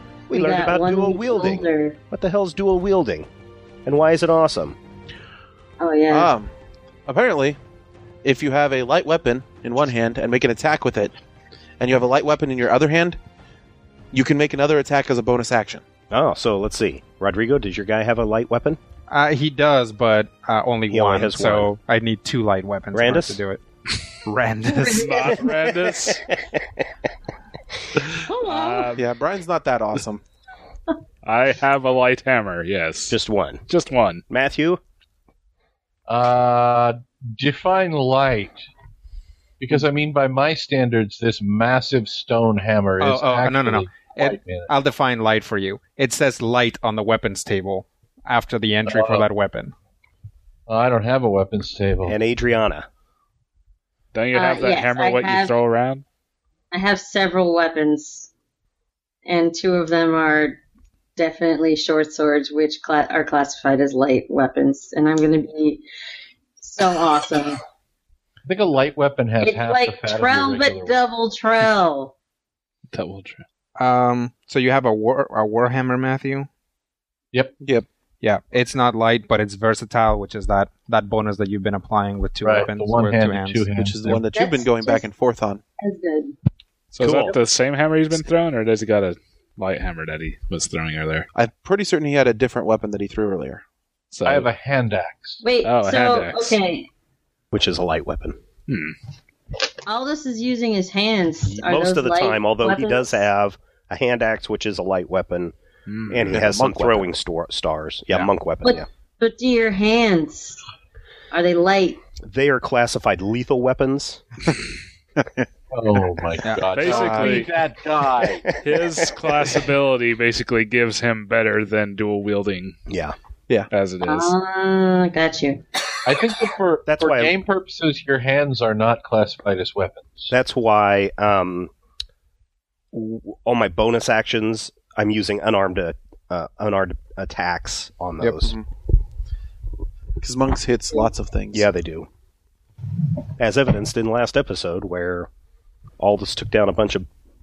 We, learned got about one dual wielding. older. What the hell's dual wielding? And why is it awesome? Oh yeah. Ah. Um, apparently, if you have a light weapon in one hand and make an attack with it, and you have a light weapon in your other hand, you can make another attack as a bonus action. Oh, so let's see. Rodrigo, does your guy have a light weapon? Uh, he does, but uh, only He only one. has so I need two light weapons for us Randus? to do it. Randus, not Randus. Hello. Uh, Yeah, Brian's not that awesome. I have a light hammer. Yes, just Just one. just one. Matthew? Uh, define light. Because I mean, by my standards, this massive stone hammer Oh, is oh, no, no, no. actually It- light, man. I'll define light for you. It says light on the weapons table after the entry for Oh. that weapon. I don't have a weapons table. And Adriana. Don't you Uh, have that yes, hammer? I what you have- throw around? I have several weapons, and two of them are definitely short swords, which cla- are classified as light weapons. And I'm going to be so awesome. I think a light weapon has it's half like the fat trell, of your but regular double trell. Double trap. Um, so you have a war a warhammer, Matthew. Yep. Yep. Yeah, it's not light, but it's versatile, which is that that bonus that you've been applying with two Right, weapons, the one with hand two and hands. two hands. Which is the one that you've been That's going just- back and forth on. That's good. So is Cool. that the same hammer he's been throwing, or does he got a light hammer that he was throwing earlier? I'm pretty certain he had a different weapon that he threw earlier. So I have a hand axe. Wait. Oh, a so hand axe. okay, Which is a light weapon. hmm. Aldous is using his hands. Are Most those of the light time, although he weapons? does have a hand axe, which is a light weapon, Hmm. and he Yeah, has some monk weapon. throwing stor- stars. Yeah, Yeah. monk weapon. But- yeah, But do your hands? Are they light? they are classified lethal weapons. Oh my Yeah. god! Basically- Be that guy. His class ability basically gives him better than dual wielding Yeah, as it is. Ah, got you. I think that for That's for why I- game purposes, your hands are not classified as weapons. that's why um, w- all my bonus actions I'm using unarmed uh, uh, unarmed attacks on Yep. those. Because monks hits lots of things. Yeah, they do. As evidenced in last episode where Aldous took down a bunch of